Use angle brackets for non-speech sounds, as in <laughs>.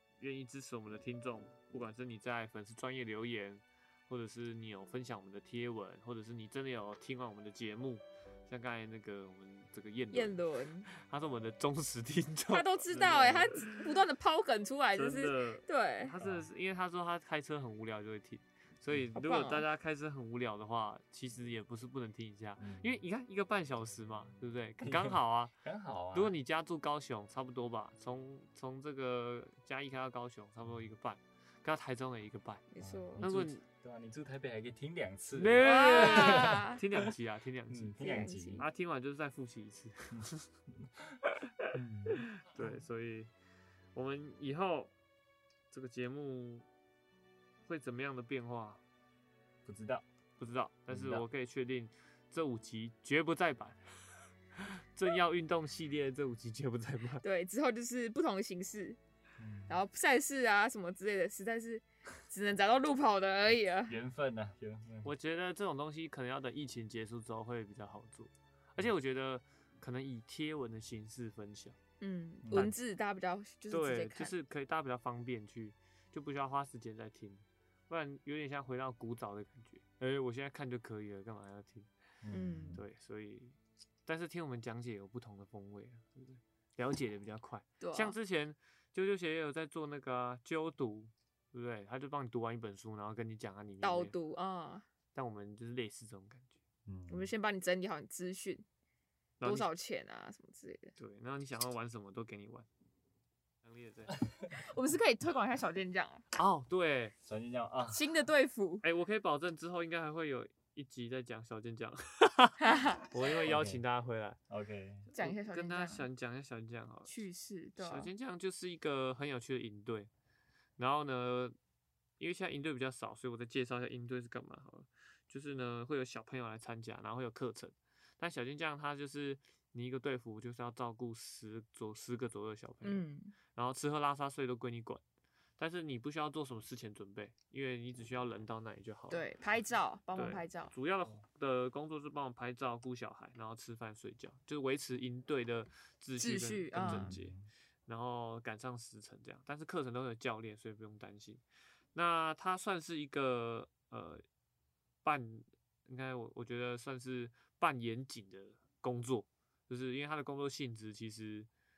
愿意支持我们的听众，不管是你在粉丝专业留言，或者是你有分享我们的贴文，或者是你真的有听完我们的节目，像刚才那个我们这个燕伦燕伦， <laughs> 他是我们的忠实听众，他都知道哎、他 <laughs> 真的不断的抛梗出来，就真是的，对啊他真的是因为他说他开车很无聊就会听，所以如棒哦果大家开车很无聊的话，其实也不是不能听一下，嗯因为你看一个半小时嘛，对不 <laughs> 对？刚好啊。刚好啊。如果你家住高雄，差不多吧，从从这个嘉义开到高雄，差不多一个半，开到台中也一个半，没错啊。那如果你住对啊，你住台北还可以听两次，哇听两集啊，听两嗯，集，听两集，啊，听完就是再复习一 <laughs> 次。嗯，对，所以我们以后这个节目会怎么样的变化不知道，不知道，但不是知道我可以确定这五集绝不再版。 <laughs> 正要运动系列这五集绝不再版，对，之后就是不同的形式，嗯然后赛事啊什么之类的，实在是只能找到路跑的而已啊了。缘分呐，缘 <laughs> 分。我觉得这种东西可能要等疫情结束之后会比较好做，而且我觉得可能以贴文的形式分享，嗯，嗯文字大家比较就是直接对，就看，是可以大家比较方便去，就不需要花时间在听，不然有点像回到古早的感觉。哎、我现在看就可以了，干嘛要听？嗯对，所以但是听我们讲解有不同的风味啊，对不对？了解的比较快。对啊像之前啾啾鞋也有在做那个啊纠、读，对不对？他就帮你读完一本书，然后跟你讲他里面的导内容。读啊、但我们就是类似这种感觉。嗯我们先帮你整理好你资讯，然多后你少钱啊什么之类的。对，然后你想要玩什么都给你玩。强 <laughs> 烈在我们是可以推广一下小健将啊，哦，对，首先叫啊，新的队服，哎、我可以保证之后应该还会有一集在讲小健将，我 <laughs> 也会邀请 OK 大家回来 OK，讲一下我小跟健大家将想讲一下小健将好了。趣事，对小啊，尖将就是一个很有趣的营队，然后呢，因为现在营队比较少，所以我再介绍一下营队是干嘛好了。就是呢，会有小朋友来参加，然后会有课程。但小尖将他就是你一个队服，就是要照顾十左十个左右的小朋友，嗯，然后吃喝拉撒睡都归你管，但是你不需要做什么事前准备，因为你只需要人到那里就好了。对，拍照，帮忙哦对拍照，主要的的工作是帮我拍照、顾小孩，然后吃饭、睡觉，就是维持营队的秩序秩跟序跟嗯整洁。然后赶上时辰这样。但是课程都有教练，所以不用担心。那它算是一个呃半，应该我我觉得算是半严谨的工作，就是因为他的工作性质其实